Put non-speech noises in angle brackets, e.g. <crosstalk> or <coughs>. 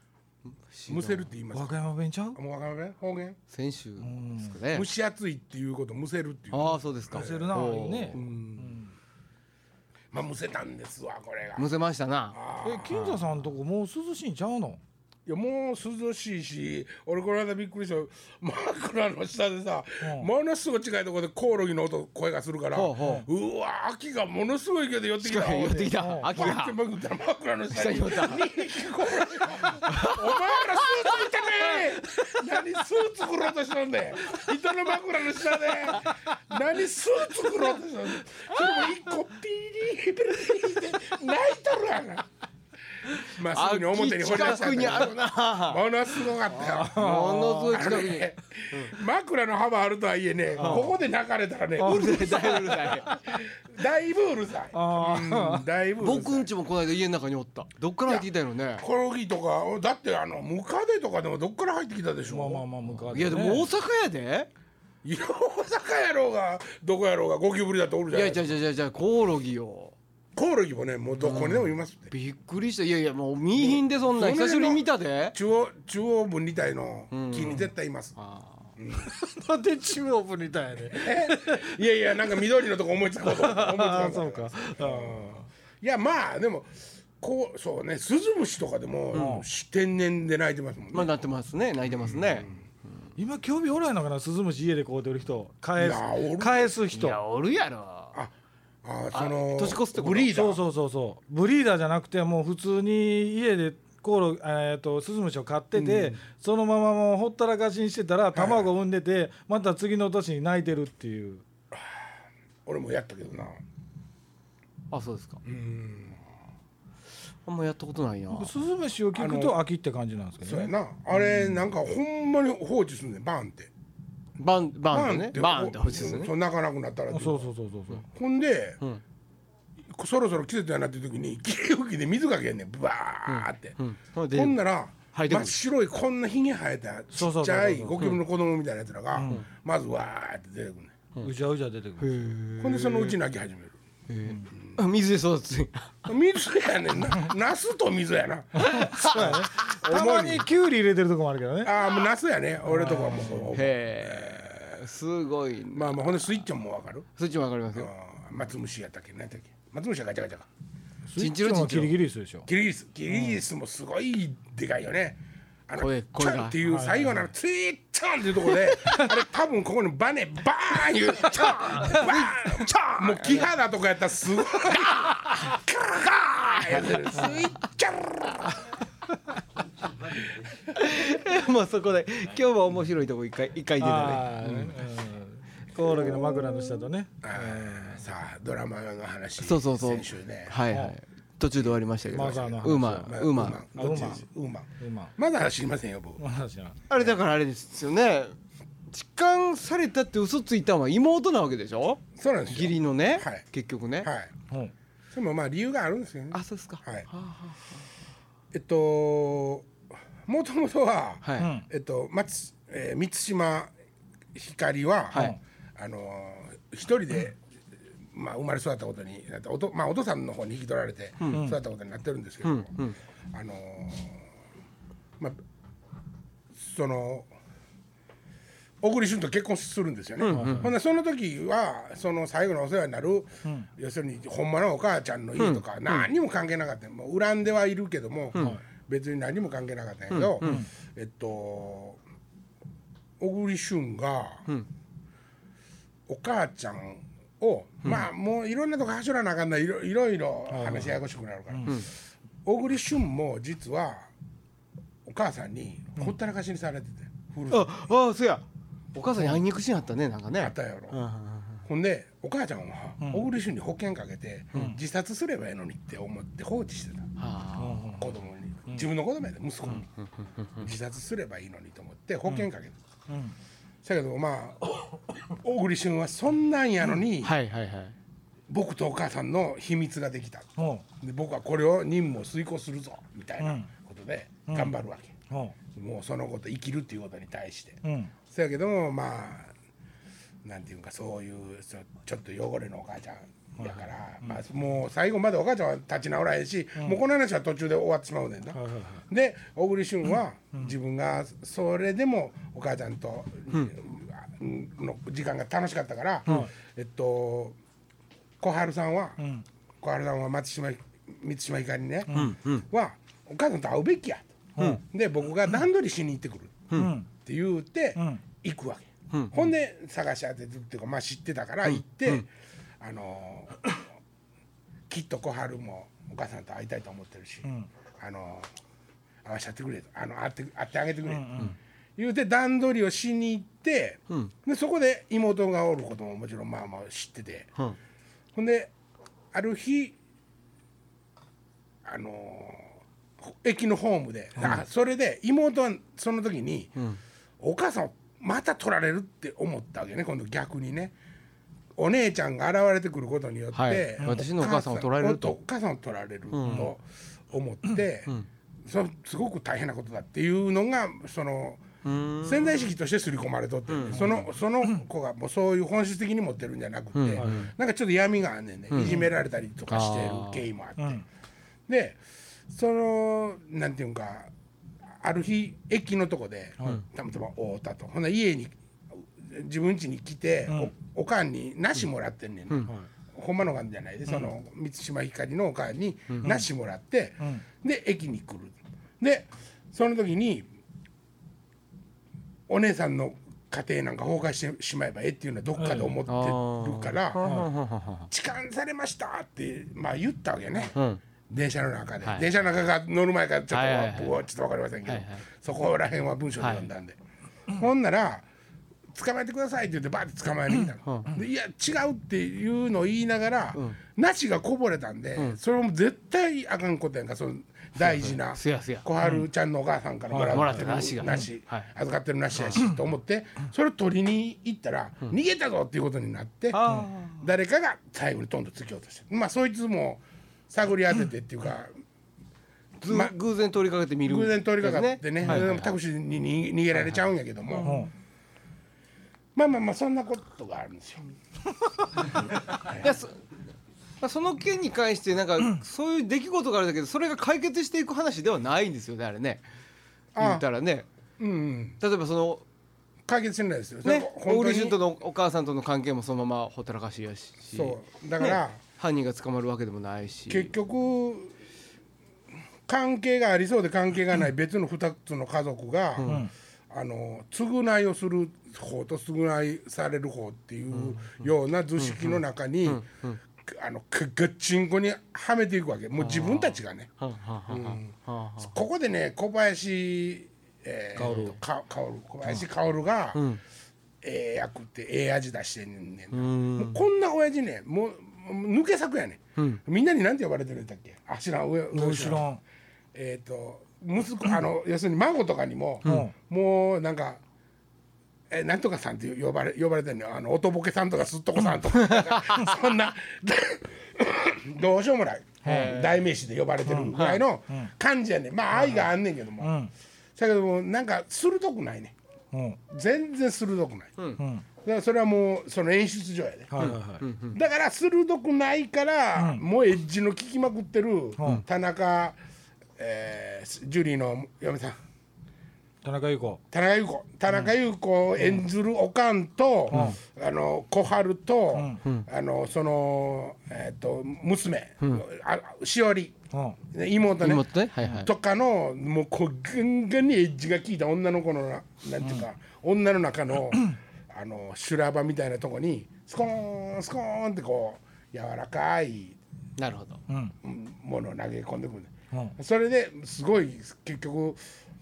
むせるって言います和か。歌山弁ちゃうもうわかんない方言。た先週ですかね蒸し暑いっていうこと、むせるっていう。ああそうですかむせるなおーいいねまあ、むせたんですわ、これが。むせましたなえ金座さんとこもう涼しいんちゃうのいやもう涼しいし俺この間びっくりした枕の下でさ、うんものすごい近いところでコオロギの音声がするから、うほうほわ秋がものすごい勢いで寄ってきた近くに寄ってき思たて秋パがッてまくったら枕の下に下におった2匹コオロギお前らスーツ着てね何スーツ作ろうとしとんねん人の枕の下で何スーツ作ろうとしとんねんそれも一個ピリピリピリって泣いとるやんまあすぐに表に掘り出秋したん近くだけにどあるなものすごかったよ。ものすごいあ近のくにね枕の幅あるとはいえね、ここで泣かれたらね、うるさいだいぶうだいぶうるるさいさい。うんだいぶうるさい。僕んちもこの間家の中におったどっから入ってきたんやろねコロギとか、だってあのムカデとかでもどっから入ってきたでしょ。まあまあまあ向かっていやでも大阪やでいや大阪やろうがどこやろうがゴキブリだっておるいじゃなやいじゃですじゃじゃじゃコオロギよか。コオロギもね、もうどこにでもいますって。びっくりしたいやいやもう見いひんでそんなんその久し辺ぶのりに見たで中央中央分離帯の木に絶対います。なんでチムオープンみたいやね <laughs> いやいやなんか緑のとこ思いつくこと。思いつかんあかあったそうかいやまあでもこうそうねスズムシとかでも、し天然で泣いてますもんね、まあなってますね泣いてますね今興味おらんのかなスズムシ家でこうてる人返すいやおる返す人いやおるやろあーその年越すってことブリーダそうーそうそうそうブリーダーじゃなくてもう普通に家でコオロギえー、とスズムシを買ってて、そのままもうほったらかしにしてたら卵を産んでて、また次の年に泣いてるっていう俺もやったけどなあそうですかあんまやったことないなスズムシを聞くと秋って感じなんですけそどうやねなあれなんかほんまに放置すんねんバーンってバンバンってねバンって欲しいですうんねそう泣かなくなったらっていうそうそうそうそうそうほんで、んそろそろ季節やなっていう時に <laughs> 霧吹きで水かけんねんブワーって、うんほんでほんなら生えて真くるっ白いこんなひげ生えたちそうそっうそうそうちゃいゴキブリの子供みたいなやつらが、まずわーって出てくるねうじゃうじゃ出てくるん、ほんでそのうち泣き始めるあ水で育つ水やねんな。ナスと水やな。そうやねたまにキュウリ入れてるとこもあるけどねああ、もうナスやね。俺とかはもう。へえすごいまあまあ、ほんでスイッチョンもわかる。そっちもわかりますあよー松虫やったっけ、なんやったっけ。松虫はガチャガチャか。チンチロスイッチチもンチロキリギリスでしょキリギリス、キリギリスもすごいでかいよね。あの、声声がチョンっていう最後のあのツイッチョンっていうところで、あれ多分ここにバネバーンいう、チョン、バーン、チョン、もう木肌とかやったらすごい。ガーガーやってるスイッチョン。 <laughs> もうそこで今日は面白いとこ一回一回出たねあーうんコオロギの枕の下とねあーさあ、ドラマの話。そうそうそう先週ね。はいはい途中で終わりましたけどマザーの話ウーマンウーマンウーマン。どっちですウーマン。今まだ知りませんよ、僕。私はあれだからあれですよね痴漢されたって嘘ついたのは妹なわけでしょそうなんですよ。義理のね、はい結局ね、はい。うんそれもまあ理由があるんですよね。あそうですかはいはあはえっと、もともとは、あはい、ううんえっと、松、えー、満島ひかりは、はいあのー一人で、まあ、生まれ育ったことになっておと、まあ、お父さんの方に引き取られて育ったことになってるんですけども、あのーまあその小栗旬と結婚するんですよね、ほんでその時はその最後のお世話になる、要するにほんまのお母ちゃんの家とか何にも関係なかった、もう恨んではいるけども、別に何も関係なかったんやけど、えっと小栗旬が、お母ちゃんを、まあもういろんなとこ走らなあかんないろいろいろ話ややこしくなるから、小栗旬も実はお母さんにほったらかしにされてて、古いあああそうやお母さんに会いに行くシーンあったねなんかねあったやろ、うんうんほんでお母ちゃんは小栗旬に保険かけて、自殺すればいいのにって思って放置してた、うんは子供に自分の子供やで息子に、自殺すればいいのにと思って保険かけてた、うん <laughs> だけどまあ小栗旬はそんなんやのに、あはいはいはい僕とお母さんの秘密ができたうんで僕はこれを任務を遂行するぞみたいなうんことで頑張るわけ、うんもうそのこと生きるっていうことに対して、うんそやけどもまあなんていうかそういうそちょっと汚れのお母ちゃんやから、まあ、もう最後までお母ちゃんは立ち直らへんし、もうこの話は途中で終わってしまうねんな。はいはいはいで小栗旬は自分がそれでもお母ちゃんと、うんの時間が楽しかったから、えっと小春さんは、ん小春さんは松島満島ひかりね、はお母さんと会うべきやと、で僕が段取りしに行ってくる。うんって言うて、ん行くわけ、ほんで探し当ててっていうかまあ知ってたから行って、あのーきっと小春もお母さんと会いたいと思ってるし、んあのー会わしちゃってくれとあの会って会ってあげてくれと、言うて段取りをしに行って、でそこで妹がおることももちろんまあまあ知ってて、うんほんである日あのーほ駅のホームで、あそれで妹はその時に、お母さんをまた取られるって思ったわけね今度逆にねお姉ちゃんが現れてくることによって、はい私のお母さんを取られるとお母さんを取られると思って、そすごく大変なことだっていうのがその。潜在意識として刷り込まれとって、そのその子がもうそういう本質的に持ってるんじゃなくて、なんかちょっと闇があんねんね、いじめられたりとかしてる経緯もあって、でそのなんていうんかある日駅のとこで、たまたま会うたとほな家に自分家に来て、おおかんに梨もらってんねんな、ほんまのがんじゃないでその満島ひかりのおかんに梨もらって、で駅に来るでその時にお姉さんの家庭なんか崩壊してしまえばええっていうのはどっかで思ってるから、痴漢されましたって、まあ、言ったわけね、電車の中で、はい電車の中が乗る前からちょっと、はいはいはい僕はちょっと分かりませんけど、はいはいそこら辺は文章で読んだんで、ほんなら「捕まえてください」って言ってバーって捕まえに行ったの、でいや違うっていうのを言いながら、なしがこぼれたんで、それも絶対あかんことやんかその大事なすやすや小春ちゃんのお母さんからもらもらっっててるる梨梨がが梨はい預かってる梨やしと思ってそれを取りに行ったら逃げたぞっていうことになってあ誰かが最後にどんどん突き落としてまあそいつも探り当ててっていうかずま偶然通りかけてみる偶然通りかかってねはいはいはいタクシーに逃げ逃げられちゃうんやけどうもんまあまあまあそんなことがあるんですよ。いやそその件に関してなんかそういう出来事があるんだけどそれが解決していく話ではないんですよねあれね言ったらねうんうん例えばその解決しないですよ。ねそれオー本当ルにジュンとのお母さんとの関係もそのままほったらかしやしそうだから、ね犯人が捕まるわけでもないし結局関係がありそうで関係がない別の2つの家族が、あの償いをする方と償いされる方っていうような図式の中に、あのガッチンコにはめていくわけもう自分たちがね。はんはんはんはんはんはんここでね小林、えー、とか薫小林薫が、ええ役ってええ味出してんねんなもうこんな親父ねもうもう抜け作やね、ん、みんなになんて呼ばれてるんだっけあ知らん上どうしろんえっ、と息子あの要するに孫とかにも、んもうなんかえなんとかさんって呼ばれ呼ばれてるのよあの音ボケさんとかすっとこさんとか <laughs> そんな <coughs> どうしようもない代名詞で呼ばれてるぐらいの感じやねまあ愛があんねんけども、うんだけどもなんか鋭くないねうん全然鋭くない、だかうんらそれはもうその演出上やね、はいはいはいだから鋭くないから、もうエッジの効きまくってる、田中、えージュリーの嫁さん田中裕子田中優子田中優子を演ずるおかんと、あの小春と、あのその、えっと娘、あしおりうん妹ね妹ねはいはいとかのもうこうガンガンにエッジが効いた女の子のななんていうか、女の中の <clears throat> あの修羅場みたいなとこにスコーンスコーンってこう柔らかいなるほどうんものを投げ込んでくるね、うそれですごい結局